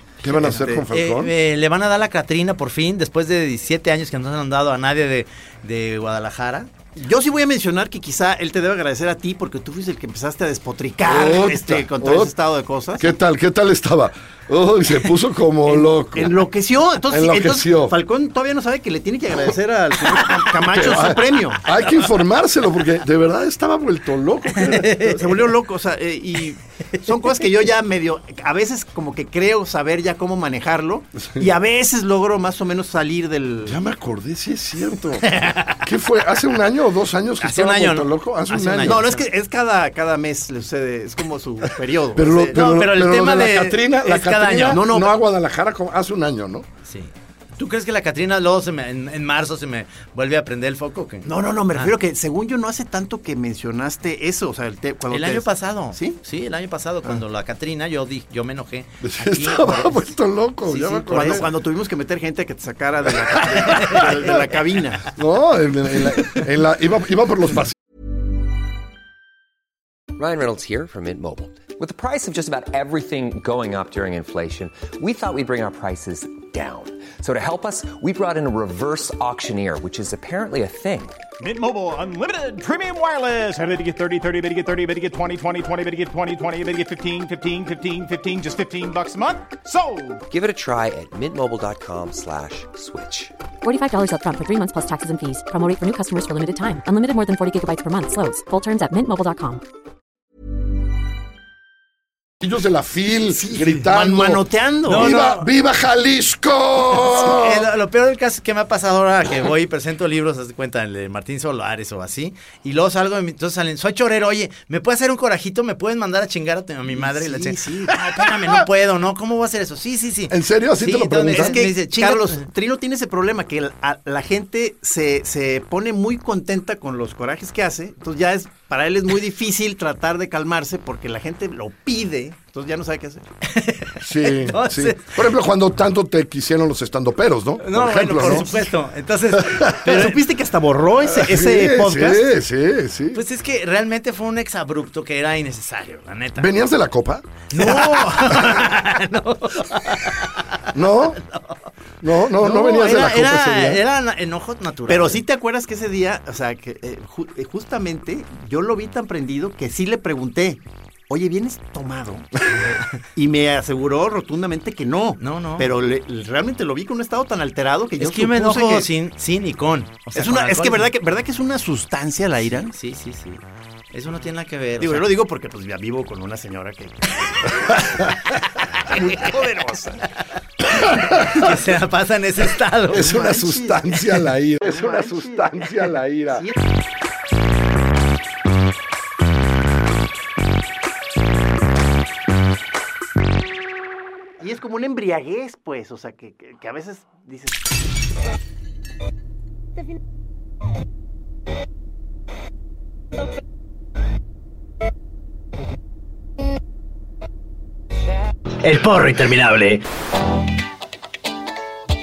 ¿qué van a hacer Este, con Falcón? Eh, eh, le van a dar la Catrina por fin, después de 17 años que no se han dado a nadie de, de Guadalajara. Yo sí voy a mencionar que quizá él te debe agradecer a ti porque tú fuiste el que empezaste a despotricar Ota, este, con todo ota. ese estado de cosas. ¿Qué tal? ¿Qué tal estaba? Uy, se puso como loco. Enloqueció. Entonces, Enloqueció. entonces, Falcón todavía no sabe que le tiene que agradecer al señor Cam- Camacho Hay- su premio. Hay que informárselo porque de verdad estaba vuelto loco. Eh, Se volvió loco, o sea, eh, y son cosas que yo ya medio, a veces como que creo saber ya cómo manejarlo y a veces logro más o menos salir del... Ya me acordé, sí es cierto. ¿Qué fue? ¿Hace un año o dos años que Hace un estaba año, vuelto ¿no? loco? Hace, Hace un un año. año. No, no, es que es cada, cada mes le sucede, es como su periodo. Pero, lo- Sí. pero, No, lo- pero el lo tema de de- la Catrina, la es cada año. Catrina no, No, no, no, a Guadalajara como hace un año, ¿no? Sí. ¿Tú crees que la Catrina luego se me- en, en marzo se me vuelve a prender el foco? o qué? No, no, no, me Ah. refiero que según yo no hace tanto que mencionaste eso, o sea, el, te- cuando El te- año pasado. ¿Sí? Sí, el año pasado, cuando la Catrina, yo di, yo me enojé. Aquí, Ah. Estaba por- vuelto loco, Sí, ya sí, me por acordé. Cuando, cuando tuvimos que meter gente que te sacara de la, de- de la cabina. No, en, en la, en la- iba, iba por los pasillos. Ryan Reynolds here from Mint Mobile. With the price of just about everything going up during inflation, we thought we'd bring our prices down. So to help us, we brought in a reverse auctioneer, which is apparently a thing. Mint Mobile unlimited premium wireless. Ready to get 30, 30, bit to get 30, bit to get 20, 20, 20, bit to get 20, 20, bit to get 15, 15, 15, 15 just 15 bucks a month. So, Give it a try at mintmobile.com slash switch. $45 upfront for three months plus taxes and fees. Promo rate for new customers for limited time. Unlimited more than 40 gigabytes per month. Slows. Full terms at mintmobile.com. de la fil gritando. man- manoteando. No, ¡Viva, viva Jalisco! Oh. Eh, lo, lo peor del caso es que me ha pasado ahora que voy y presento libros, haz de cuenta, el de Martín Solares o así, y luego salgo, y me- entonces salen, soy chorero, oye, ¿me puedes hacer un corajito? ¿Me puedes mandar a chingar a, tu- a mi madre? y la Sí, ching- sí. No, espérame, no puedo, ¿no? ¿Cómo voy a hacer eso? Sí, sí, sí. ¿En serio? ¿Así te lo entonces me- preguntan? Es que, dice, Carlos, Trino tiene ese problema que la, a- la gente se, se pone muy contenta con los corajes que hace. Entonces ya es, para él es muy difícil tratar de calmarse porque la gente lo pide. Entonces ya no sabe qué hacer. Sí, Entonces- sí. Por ejemplo, cuando tanto te quisieron los estandoperos, ¿no? No, por ejemplo, bueno, por ¿no? supuesto. Entonces, Pero supiste que hasta borró ese, ese Sí, podcast. Sí, sí, sí. pues es que realmente fue un exabrupto que era innecesario, la neta. ¿Venías de la copa? No, No. No, no, no, venías de la era, copa ese era, día. era na- enojo natural. Pero sí te acuerdas que ese día, o sea, que eh, ju- eh, justamente yo lo vi tan prendido que sí le pregunté, oye, ¿vienes tomado? y me aseguró rotundamente que no. No, no. Pero le- le- realmente lo vi con un estado tan alterado que yo Es que yo me supuse enojo que- sin, sin y con. O sea, es, una- con es que alcohol. verdad que verdad que es una sustancia la ira. Sí, sí, sí. Eso no tiene nada que ver. o Digo, sea, yo lo digo porque pues ya vivo con una señora que muy poderosa. que se la pasa en ese estado. Es una Manches. sustancia la ira. Es una sustancia la ira. Y es como una embriaguez, pues, o sea, que, que- que a veces dices, El porro interminable.